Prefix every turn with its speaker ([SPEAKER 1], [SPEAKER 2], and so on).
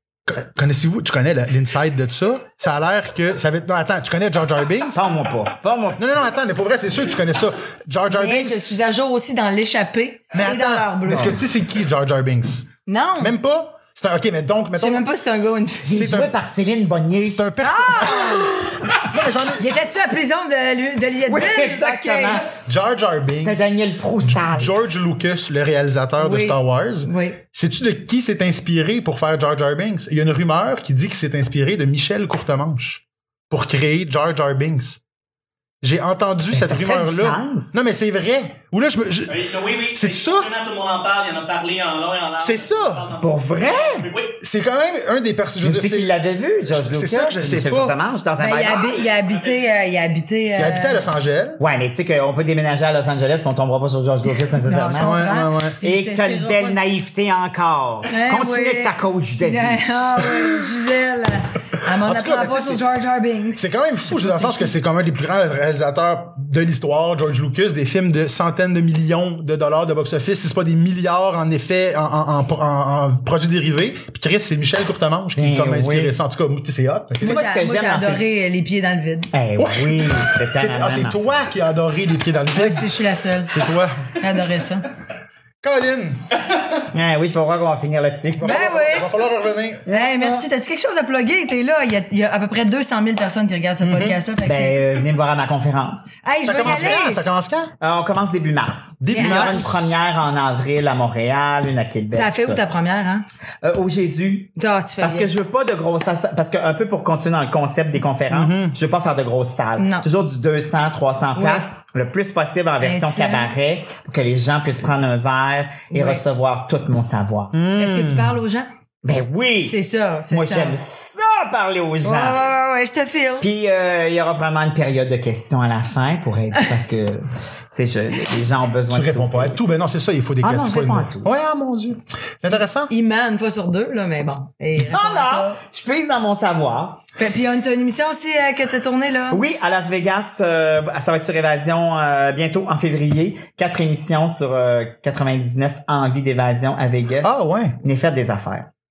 [SPEAKER 1] Co- Connaissez-vous, tu connais la- l'inside de ça? Ça a l'air que ça avait, non, attends, tu connais Jar Jar Binks?
[SPEAKER 2] Parle-moi pas. Parle-moi pas.
[SPEAKER 1] Non, non, non, attends, mais pour vrai, c'est sûr que tu connais ça. Jar Jar
[SPEAKER 3] Mais
[SPEAKER 1] Binks.
[SPEAKER 3] je suis à jour aussi dans l'échappée et
[SPEAKER 1] Mais
[SPEAKER 3] dans l'heure
[SPEAKER 1] attends,
[SPEAKER 3] bleue.
[SPEAKER 1] est-ce que tu sais c'est qui Jar Jar Binks?
[SPEAKER 3] Non.
[SPEAKER 1] Même pas? C'est un, ok, mais donc,
[SPEAKER 3] Je sais
[SPEAKER 1] mettons,
[SPEAKER 3] même pas Ah! si c'est un gars ou une fille.
[SPEAKER 2] C'est
[SPEAKER 1] c'est
[SPEAKER 2] joué
[SPEAKER 1] un,
[SPEAKER 2] par Céline Bonnier.
[SPEAKER 1] c'est un personnage. non, mais j'en ai,
[SPEAKER 3] Il était-tu à prison de, Lu- de Lietteville?
[SPEAKER 2] Oui, exactement.
[SPEAKER 3] Ok.
[SPEAKER 1] Jar Jar Binks.
[SPEAKER 2] C'est Daniel Proussal.
[SPEAKER 1] George Lucas, le réalisateur de
[SPEAKER 3] Oui.
[SPEAKER 1] Star Wars.
[SPEAKER 3] Oui.
[SPEAKER 1] Sais-tu de qui s'est inspiré pour faire Jar Jar Binks? Il y a une rumeur qui dit qu'il s'est inspiré de Michel Courtemanche pour créer Jar Jar Binks. J'ai entendu cette
[SPEAKER 2] ça ferait du
[SPEAKER 1] rumeur-là.
[SPEAKER 2] sens.
[SPEAKER 1] Non, mais c'est vrai. Ou là, je me. je-
[SPEAKER 4] Oui, oui, oui.
[SPEAKER 1] C'est ça?
[SPEAKER 4] Maintenant, tout le monde en parle. Il en a parlé en long et en large.
[SPEAKER 1] C'est ça?
[SPEAKER 4] On parle dans
[SPEAKER 2] Pour
[SPEAKER 4] ça.
[SPEAKER 2] vrai?
[SPEAKER 4] Oui.
[SPEAKER 1] C'est quand même un des personnages.
[SPEAKER 2] Je sais qu'il l'avait vu, George Lucas.
[SPEAKER 1] C'est ça que je sais
[SPEAKER 2] Michel
[SPEAKER 1] pas.
[SPEAKER 2] Courtemanche, dans un
[SPEAKER 3] Ben, il,
[SPEAKER 2] background.
[SPEAKER 3] habi- il a habité, euh, il a habité,
[SPEAKER 1] Il
[SPEAKER 3] euh,
[SPEAKER 1] habitait à Los Angeles.
[SPEAKER 2] Ouais, mais tu sais qu'on peut déménager à Los Angeles qu'on tombera pas sur George Lucas
[SPEAKER 3] Non, je
[SPEAKER 2] nécessairement.
[SPEAKER 3] comprends.
[SPEAKER 1] Ouais, ouais, ouais.
[SPEAKER 3] Il
[SPEAKER 2] Et que t'as une
[SPEAKER 3] s'inspirera
[SPEAKER 2] belle
[SPEAKER 3] pas de-
[SPEAKER 2] naïveté encore.
[SPEAKER 3] Eh
[SPEAKER 2] Continue
[SPEAKER 3] oui.
[SPEAKER 2] avec ta coach de
[SPEAKER 3] Ah oui, Gisèle. Elle m'en
[SPEAKER 1] En tout
[SPEAKER 3] apprend pas
[SPEAKER 1] cas, tu
[SPEAKER 3] sur
[SPEAKER 1] sais, c'est-
[SPEAKER 3] George R. Binks.
[SPEAKER 1] C'est quand même fou, je veux dire, dans le sens que c'est quand même un des plus grands réalisateurs de l'histoire, George Lucas, des films de centaines de millions de dollars de box-office, si c'est pas des milliards en effet, en, en, en, en- en produits dérivés. Puis Chris, c'est Michel Courtemanche qui
[SPEAKER 2] Eh
[SPEAKER 1] est comme inspiré
[SPEAKER 2] oui.
[SPEAKER 1] ça. En tout cas, moi, tu sais, c'est hot. mais-
[SPEAKER 3] Moi,
[SPEAKER 2] Moi, ce
[SPEAKER 3] j'ai
[SPEAKER 2] que
[SPEAKER 3] moi, j'ai
[SPEAKER 2] j'aime dans
[SPEAKER 3] adoré euh, Les pieds dans le vide.
[SPEAKER 2] Eh oui,
[SPEAKER 1] C'est-
[SPEAKER 2] c'est
[SPEAKER 1] ah, c'est toi qui as adoré les pieds dans le
[SPEAKER 3] Ouais,
[SPEAKER 1] vide.
[SPEAKER 3] c'est- je suis la seule.
[SPEAKER 1] C'est toi.
[SPEAKER 3] J'ai adoré ça.
[SPEAKER 1] Colin!
[SPEAKER 2] Eh oui, je peux voir qu'on va finir là-dessus.
[SPEAKER 1] va
[SPEAKER 3] Ben
[SPEAKER 1] falloir-
[SPEAKER 3] oui.
[SPEAKER 1] Va falloir revenir.
[SPEAKER 3] Hey, merci. T'as-tu quelque chose à plugger? T'es là. Il y, a, il y a à peu près 200 000 personnes qui regardent ce podcast-là. Fait que c'est-
[SPEAKER 2] Ben, euh, venez me voir à ma conférence.
[SPEAKER 3] hey, je
[SPEAKER 1] Ça
[SPEAKER 3] vais y
[SPEAKER 1] commence quand?
[SPEAKER 3] aller.
[SPEAKER 1] Ça commence quand?
[SPEAKER 2] Euh, on commence début mars.
[SPEAKER 1] Début
[SPEAKER 2] Il y aura
[SPEAKER 3] mars.
[SPEAKER 2] une première en avril à Montréal, une à Québec.
[SPEAKER 3] T'as fait où ta première, hein?
[SPEAKER 2] Euh, au Jésus.
[SPEAKER 3] Ah, tu fais
[SPEAKER 2] Parce
[SPEAKER 3] bien.
[SPEAKER 2] que je veux pas de grosses salles. Parce que un peu pour continuer dans le concept des conférences, je veux pas faire de grosses salles.
[SPEAKER 3] Mm-hmm. Non.
[SPEAKER 2] Toujours du 200, 300
[SPEAKER 3] Ouais.
[SPEAKER 2] places, le plus possible en version
[SPEAKER 3] Intime.
[SPEAKER 2] cabaret, pour que les gens puissent prendre un verre et
[SPEAKER 3] Ouais.
[SPEAKER 2] recevoir tout mon savoir.
[SPEAKER 3] Est-ce que tu parles aux gens?
[SPEAKER 2] Ben oui.
[SPEAKER 3] C'est ça. c'est
[SPEAKER 2] Moi
[SPEAKER 3] ça.
[SPEAKER 2] j'aime ça parler aux gens.
[SPEAKER 3] Ouais, ouais, ouais, ouais, je te file.
[SPEAKER 2] Puis euh, il y aura vraiment une période de questions à la fin pour être parce que tu sais je- les gens ont besoin
[SPEAKER 1] Tu
[SPEAKER 2] de
[SPEAKER 1] réponds pas à
[SPEAKER 2] s'ouvrir.
[SPEAKER 1] tout. Ben non, c'est ça, il faut des
[SPEAKER 2] Ah non,
[SPEAKER 1] questions.
[SPEAKER 2] je réponds à tout.
[SPEAKER 1] Ouais, ah, mon Dieu. C'est intéressant.
[SPEAKER 3] Il ment une fois sur deux, là, mais bon. Et
[SPEAKER 2] Oh Non non, je pisse dans mon savoir.
[SPEAKER 3] Fait, puis on a une émission aussi euh, que t'as tournée, là.
[SPEAKER 1] Ah.
[SPEAKER 2] Oui, à Las Vegas, euh, ça va être sur Évasion euh, bientôt en février. Quatre émissions sur euh, 99 Envie d'évasion à Vegas.
[SPEAKER 1] Ah ouais.
[SPEAKER 2] Venez faire des affaires.